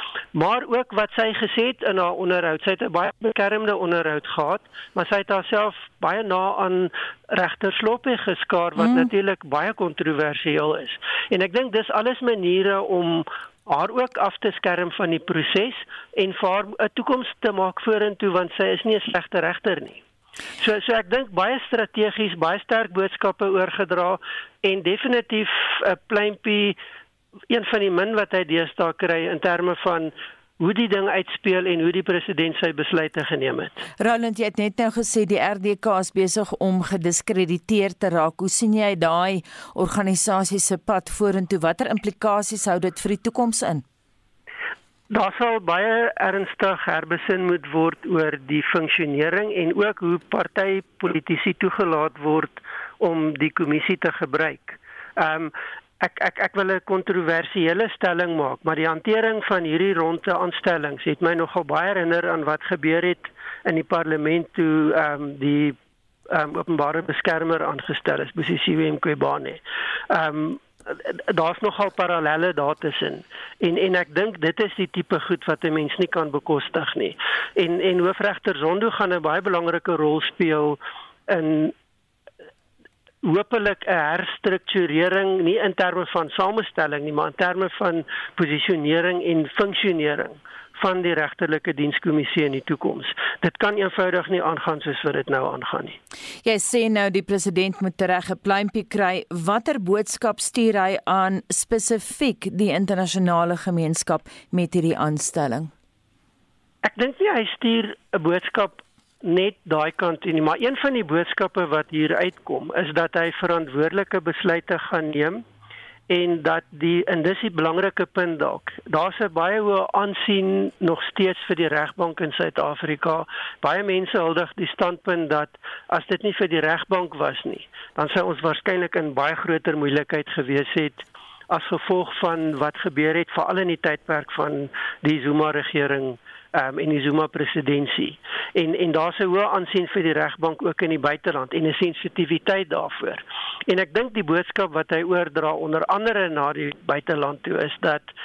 Maar ook wat sy gesê het in haar onderhoud, sy het 'n baie bekermde onderhoud gehad, maar sy het haarself baie na aan regter Sloppie geskaar wat mm. natuurlik baie kontroversieel is. En ek dink dis alles maniere om haar ook af te skerm van die proses en vir haar 'n toekoms te maak vorentoe want sy is nie 'n slegte regter nie. So so ek dink baie strategies, baie sterk boodskappe oorgedra en definitief 'n pleintjie een van die min wat hy deesdae kry in terme van hoe die ding uitspeel en hoe die president sy besluite geneem het. Roland, jy het net nou gesê die RDK is besig om gediskrediteer te raak. Hoe sien jy daai organisasie se pad vorentoe? Watter implikasies hou dit vir die toekoms in? Daar sal baie ernstig herbesin moet word oor die funksionering en ook hoe partytetiese toegelaat word om die kommissie te gebruik. Ehm um, ek ek ek wil 'n kontroversiële stelling maak, maar die hantering van hierdie ronde aanstellings het my nogal baie herinner aan wat gebeur het in die parlement toe ehm um, die ehm um, openbare beskermer aangestel is, Bosisiwe Mqobane. Ehm um, daar's nogal parallelle daartussen en en ek dink dit is die tipe goed wat 'n mens nie kan bekostig nie. En en hoofregter Zondo gaan 'n baie belangrike rol speel in hopelik 'n herstrukturering nie in terme van samestelling nie, maar in terme van posisionering en funksionering van die regterlike dienskommissie in die toekoms. Dit kan eenvoudig nie aangaan soos wat dit nou aangaan nie. Jy sê nou die president moet reg 'n pluimpie kry. Watter boodskap stuur hy aan spesifiek die internasionale gemeenskap met hierdie aanstelling? Ek dink nie hy stuur 'n boodskap net daai kant nie, maar een van die boodskappe wat hier uitkom is dat hy verantwoordelike besluite gaan neem en dat die en dis die belangrike punt dalk. Daar's 'n baie hoë aansien nog steeds vir die regbank in Suid-Afrika. Baie mense huldig die standpunt dat as dit nie vir die regbank was nie, dan sou ons waarskynlik in baie groter moeilikheid gewees het as gevolg van wat gebeur het veral in die tydperk van die Zuma regering um, en die Zuma presidentskap. En en daar's 'n hoë aansien vir die regbank ook in die buiteland en 'n sensitiwiteit daarvoor. En ek dink die boodskap wat hy oordra onder andere na die buiteland toe is dat